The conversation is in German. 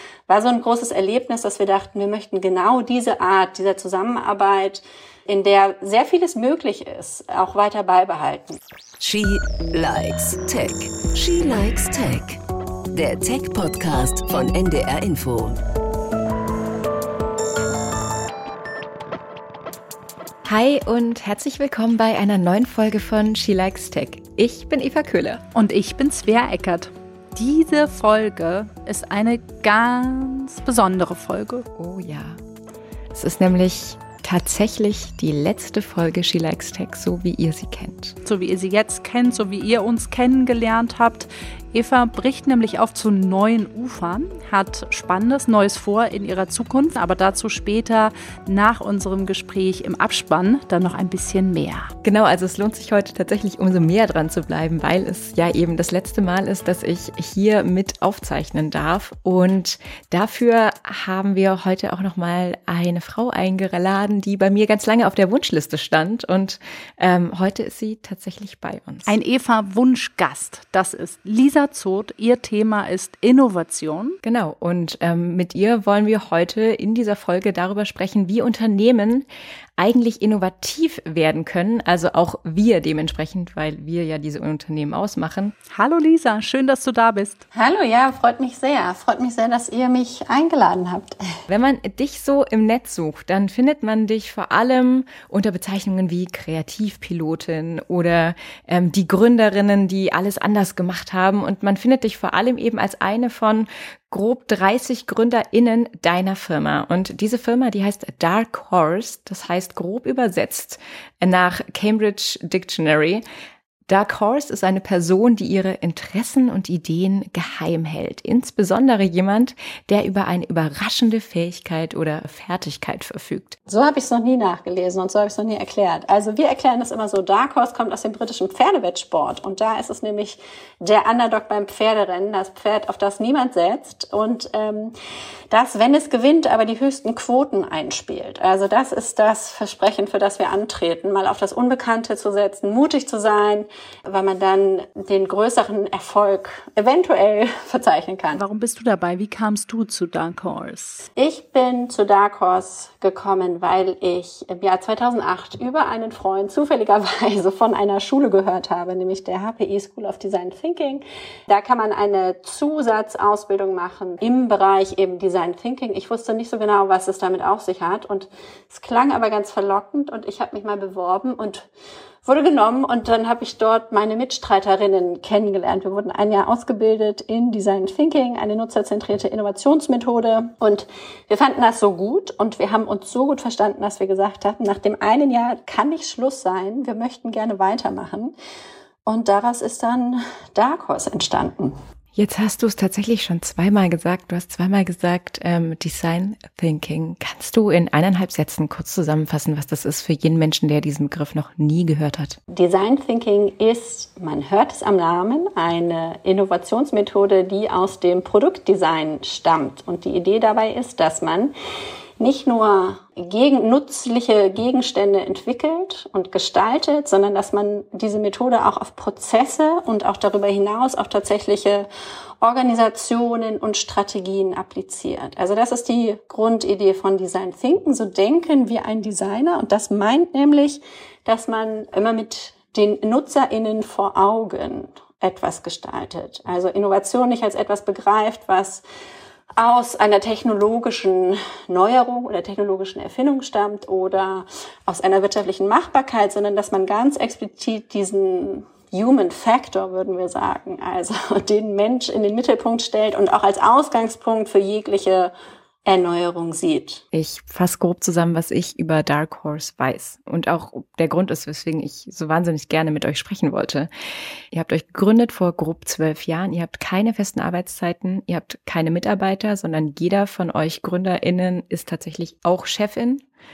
war so ein großes Erlebnis, dass wir dachten, wir möchten genau diese Art dieser Zusammenarbeit, in der sehr vieles möglich ist, auch weiter beibehalten. She likes Tech. She likes Tech. Der Tech-Podcast von NDR Info. Hi und herzlich willkommen bei einer neuen Folge von She Likes Tech. Ich bin Eva Köhler. Und ich bin Svea Eckert. Diese Folge ist eine ganz besondere Folge. Oh ja. Es ist nämlich tatsächlich die letzte Folge She Likes Tech, so wie ihr sie kennt. So wie ihr sie jetzt kennt, so wie ihr uns kennengelernt habt. Eva bricht nämlich auf zu neuen Ufern, hat Spannendes Neues vor in ihrer Zukunft, aber dazu später nach unserem Gespräch im Abspann dann noch ein bisschen mehr. Genau, also es lohnt sich heute tatsächlich umso mehr dran zu bleiben, weil es ja eben das letzte Mal ist, dass ich hier mit aufzeichnen darf und dafür haben wir heute auch noch mal eine Frau eingeladen, die bei mir ganz lange auf der Wunschliste stand und ähm, heute ist sie tatsächlich bei uns. Ein Eva Wunschgast, das ist Lisa Lisa Zoth. Ihr Thema ist Innovation. Genau. Und ähm, mit ihr wollen wir heute in dieser Folge darüber sprechen, wie Unternehmen eigentlich innovativ werden können. Also auch wir dementsprechend, weil wir ja diese Unternehmen ausmachen. Hallo Lisa, schön, dass du da bist. Hallo, ja, freut mich sehr. Freut mich sehr, dass ihr mich eingeladen habt. Wenn man dich so im Netz sucht, dann findet man dich vor allem unter Bezeichnungen wie Kreativpilotin oder ähm, die Gründerinnen, die alles anders gemacht haben. Und man findet dich vor allem eben als eine von grob 30 GründerInnen deiner Firma. Und diese Firma, die heißt Dark Horse, das heißt grob übersetzt nach Cambridge Dictionary Dark Horse ist eine Person, die ihre Interessen und Ideen geheim hält. Insbesondere jemand, der über eine überraschende Fähigkeit oder Fertigkeit verfügt. So habe ich es noch nie nachgelesen und so habe ich es noch nie erklärt. Also wir erklären das immer so. Dark Horse kommt aus dem britischen Pferdewettsport und da ist es nämlich der Underdog beim Pferderennen, das Pferd, auf das niemand setzt und ähm, das, wenn es gewinnt, aber die höchsten Quoten einspielt. Also das ist das Versprechen, für das wir antreten, mal auf das Unbekannte zu setzen, mutig zu sein, weil man dann den größeren Erfolg eventuell verzeichnen kann. Warum bist du dabei? Wie kamst du zu Dark Horse? Ich bin zu Dark Horse gekommen, weil ich im Jahr 2008 über einen Freund zufälligerweise von einer Schule gehört habe, nämlich der HPE School of Design Thinking. Da kann man eine Zusatzausbildung machen im Bereich eben Design Thinking. Ich wusste nicht so genau, was es damit auf sich hat und es klang aber ganz verlockend und ich habe mich mal beworben und wurde genommen und dann habe ich dort meine Mitstreiterinnen kennengelernt. Wir wurden ein Jahr ausgebildet in Design Thinking, eine nutzerzentrierte Innovationsmethode und wir fanden das so gut und wir haben uns so gut verstanden, dass wir gesagt haben, nach dem einen Jahr kann nicht Schluss sein, wir möchten gerne weitermachen. Und daraus ist dann Dark Horse entstanden. Jetzt hast du es tatsächlich schon zweimal gesagt. Du hast zweimal gesagt ähm, Design Thinking. Kannst du in eineinhalb Sätzen kurz zusammenfassen, was das ist für jeden Menschen, der diesen Begriff noch nie gehört hat? Design Thinking ist, man hört es am Namen, eine Innovationsmethode, die aus dem Produktdesign stammt. Und die Idee dabei ist, dass man nicht nur gegen, nützliche Gegenstände entwickelt und gestaltet, sondern dass man diese Methode auch auf Prozesse und auch darüber hinaus auf tatsächliche Organisationen und Strategien appliziert. Also das ist die Grundidee von Design Thinken. So denken wie ein Designer und das meint nämlich, dass man immer mit den NutzerInnen vor Augen etwas gestaltet. Also Innovation nicht als etwas begreift, was aus einer technologischen Neuerung oder technologischen Erfindung stammt oder aus einer wirtschaftlichen Machbarkeit, sondern dass man ganz explizit diesen Human Factor, würden wir sagen, also den Mensch in den Mittelpunkt stellt und auch als Ausgangspunkt für jegliche Erneuerung sieht. Ich fasse grob zusammen, was ich über Dark Horse weiß und auch der Grund ist, weswegen ich so wahnsinnig gerne mit euch sprechen wollte. Ihr habt euch gegründet vor grob zwölf Jahren. Ihr habt keine festen Arbeitszeiten, ihr habt keine Mitarbeiter, sondern jeder von euch GründerInnen ist tatsächlich auch Chefin